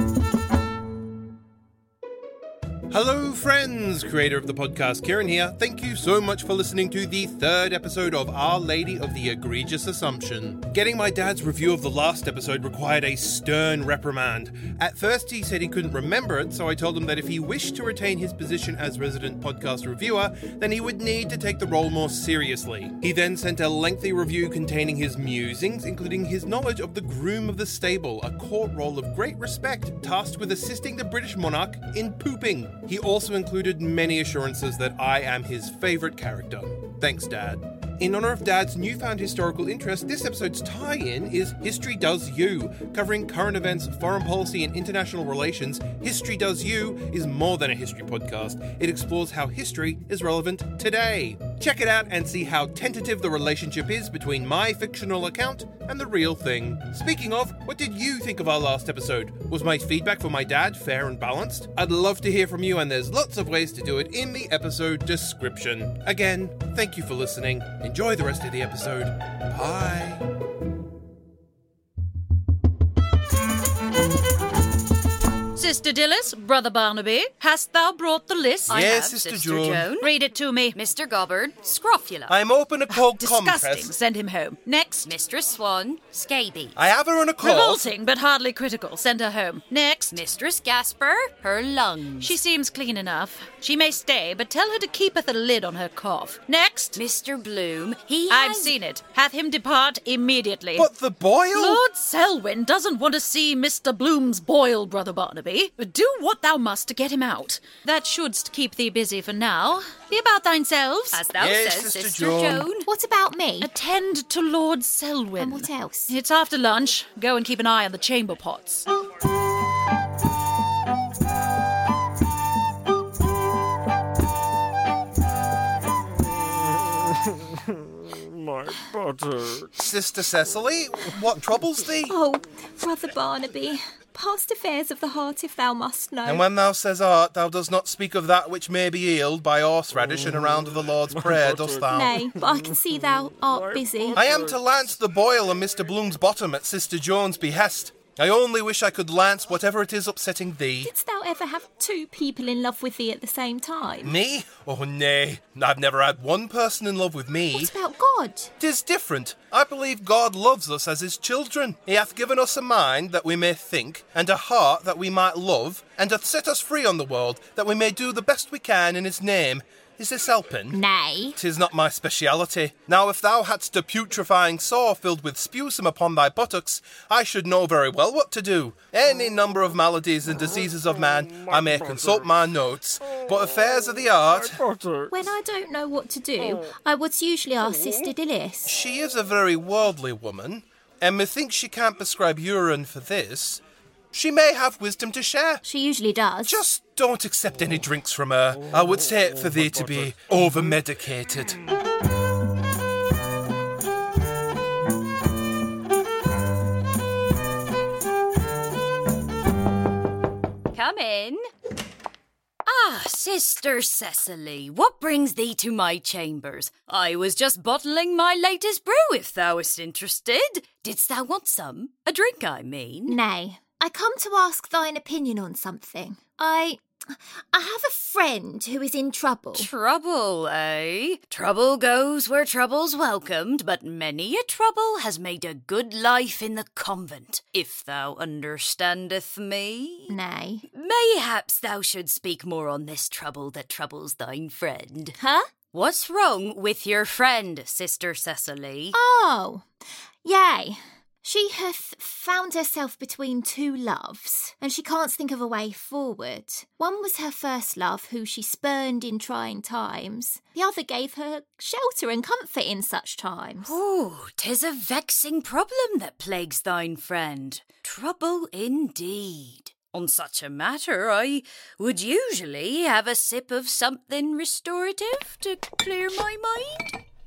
Hello, friends! Creator of the podcast, Kieran here. Thank you so much for listening to the third episode of Our Lady of the Egregious Assumption. Getting my dad's review of the last episode required a stern reprimand. At first, he said he couldn't remember it, so I told him that if he wished to retain his position as resident podcast reviewer, then he would need to take the role more seriously. He then sent a lengthy review containing his musings, including his knowledge of the groom of the stable, a court role of great respect tasked with assisting the British monarch in pooping. He also included many assurances that I am his favourite character. Thanks, Dad. In honor of Dad's newfound historical interest, this episode's tie in is History Does You. Covering current events, foreign policy, and international relations, History Does You is more than a history podcast. It explores how history is relevant today. Check it out and see how tentative the relationship is between my fictional account and the real thing. Speaking of, what did you think of our last episode? Was my feedback for my dad fair and balanced? I'd love to hear from you, and there's lots of ways to do it in the episode description. Again, thank you for listening. Enjoy the rest of the episode. Bye. Sister Dillis, Brother Barnaby, hast thou brought the list? I Yes, have, Sister Joan. Joan. Read it to me. Mr. Gobbard, Scrofula. I'm open a cold Disgusting. compress. Send him home. Next. Mistress Swan, Scabies. I have her on a call. Revolting, but hardly critical. Send her home. Next. Mistress Gasper, her lungs. She seems clean enough. She may stay, but tell her to keepeth a lid on her cough. Next. Mr. Bloom, he I've has... seen it. Hath him depart immediately. But the boil? Lord Selwyn doesn't want to see Mr. Bloom's boil, Brother Barnaby. Do what thou must to get him out. That shouldst keep thee busy for now. Be about thyselves. As thou Yes, says, Sister Sister Joan. Joan. what about me? Attend to Lord Selwyn. And what else? It's after lunch. Go and keep an eye on the chamber pots. My butter. Sister Cecily, what troubles thee? Oh, Brother Barnaby, past affairs of the heart, if thou must know. And when thou says art, thou dost not speak of that which may be healed by horseradish and a round of the Lord's Prayer, dost thou? Nay, but I can see thou art busy. I am to lance the boil on Mr. Bloom's bottom at Sister Joan's behest. I only wish I could lance whatever it is upsetting thee. Didst thou ever have two people in love with thee at the same time? Me? Oh, nay. I've never had one person in love with me. What about God? Tis different. I believe God loves us as his children. He hath given us a mind that we may think, and a heart that we might love, and hath set us free on the world that we may do the best we can in his name. Is this helping? Nay. Tis not my speciality. Now, if thou hadst a putrefying sore filled with spewsum upon thy buttocks, I should know very well what to do. Any number of maladies and diseases of man, I may consult my notes. But affairs of the art, Butter. When I don't know what to do, I would usually ask Sister Dillis. she is a very worldly woman, and methinks she can't prescribe urine for this. She may have wisdom to share. She usually does. Just don't accept any drinks from her. I would say it for thee to be over medicated. Come in. Ah, Sister Cecily, what brings thee to my chambers? I was just bottling my latest brew, if thou wast interested. Didst thou want some? A drink, I mean. Nay, I come to ask thine opinion on something. I. I have a friend who is in trouble. Trouble, eh? Trouble goes where trouble's welcomed, but many a trouble has made a good life in the convent, if thou understandeth me. Nay. Mayhaps thou should speak more on this trouble that troubles thine friend. Huh? What's wrong with your friend, Sister Cecily? Oh, yay. She hath found herself between two loves, and she can't think of a way forward. One was her first love, who she spurned in trying times. The other gave her shelter and comfort in such times. Oh, 'tis a vexing problem that plagues thine friend. Trouble indeed. On such a matter, I would usually have a sip of something restorative to clear my mind.